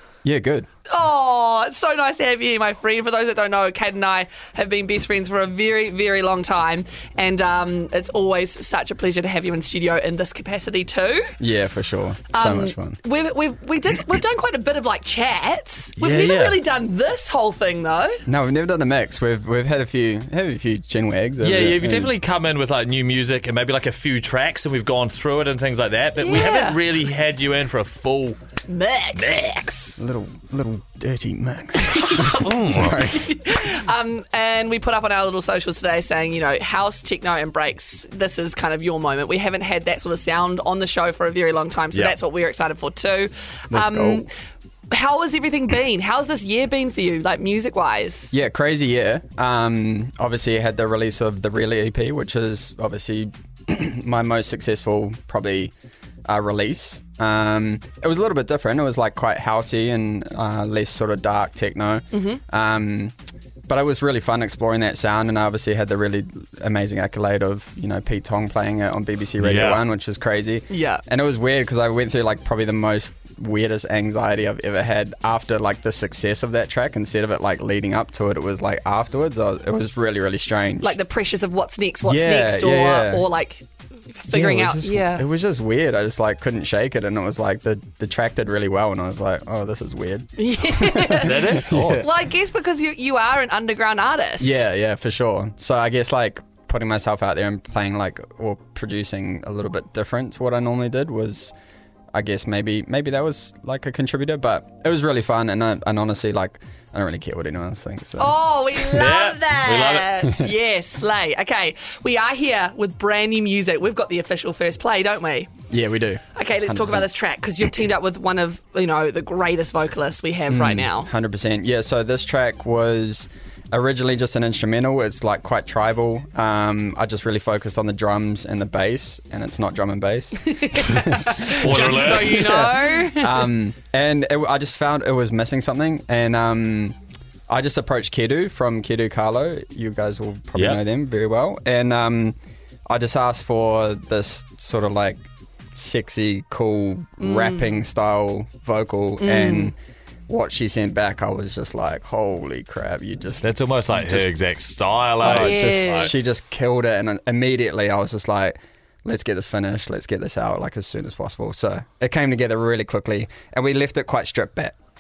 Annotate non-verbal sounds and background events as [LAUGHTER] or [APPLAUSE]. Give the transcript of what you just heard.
Yeah, good. Oh, it's so nice to have you here, my friend. For those that don't know, Kat and I have been best friends for a very, very long time. And um, it's always such a pleasure to have you in studio in this capacity, too. Yeah, for sure. So Um, much fun. We've, we've, we did, we've done quite a bit of like chats. We've Yeah, never yeah. really done this whole thing, though. No, we've never done a mix. We've we've had a few have a few chin wags. Yeah, over- you've and- definitely come in with like new music and maybe like a few tracks, and we've gone through it and things like that. But we Yeah. haven't really had you in for a full Mix. Little little dirty mix. Sorry. um, and we put up on our little socials today saying, you know, house, techno, and breaks. This is kind of your moment. We haven't had that sort of sound on the show for a very long time, so Yeah. that's what we're excited for too. Um, Let's go. How has everything been? How's this year been for you, like music wise? Yeah, crazy year. Um, obviously, I had the release of the Really EP, which is obviously my most successful probably uh, release. Um, it was a little bit different. It was like quite housey and uh, less sort of dark techno. Mhm. Um, but it was really fun exploring that sound, and I obviously had the really amazing accolade of you know Pete Tong playing it on BBC Radio Yeah. One, which is crazy. Yeah. And it was weird because I went through like probably the most weirdest anxiety I've ever had after like the success of that track. Instead of it like leading up to it, it was like afterwards. I was, it was really really strange. Like the pressures of what's next, what's Yeah, next, or yeah. or like figuring Yeah, it was out. just- yeah. It was just weird. I just like couldn't shake it, and it was like the the track did really well, and I was like, oh, this is weird. Yeah. is odd. well, I guess because you you are an underground artist. Yeah, yeah, for sure. So I guess like putting myself out there and playing like or producing a little bit different to what I normally did was, I guess maybe maybe that was like a contributor, but it was really fun and I, and honestly like I don't really care what anyone else thinks. So. Oh, we love [LAUGHS] Yeah, we that. love [LAUGHS] it. yes, slay. Okay, we are here with brand new music. We've got the official first play, don't we? Yeah, we do. Okay, let's talk about this track because you've teamed up with one of you know the greatest vocalists we have Mm. right now. Hundred percent. Yeah. So this track was originally just an instrumental. It's like quite tribal. Um, I just really focused on the drums and the bass, and it's not drum and bass. Just alert. so you know. Yeah. um, and it, I just found it was missing something, and um, I just approached Kedu from Kedu Carlo. You guys will probably Yeah. know them very well, and um, I just asked for this sort of like sexy, cool Mm. rapping style vocal, Mm. and what she sent back, I was just like, "Holy crap!" You just That's almost like Just- her exact style. Oh, eh? it Like- just, she just killed it, and immediately I was just like, "Let's get this finished. Let's get this out like as soon as possible." So it came together really quickly, and we left it quite stripped back.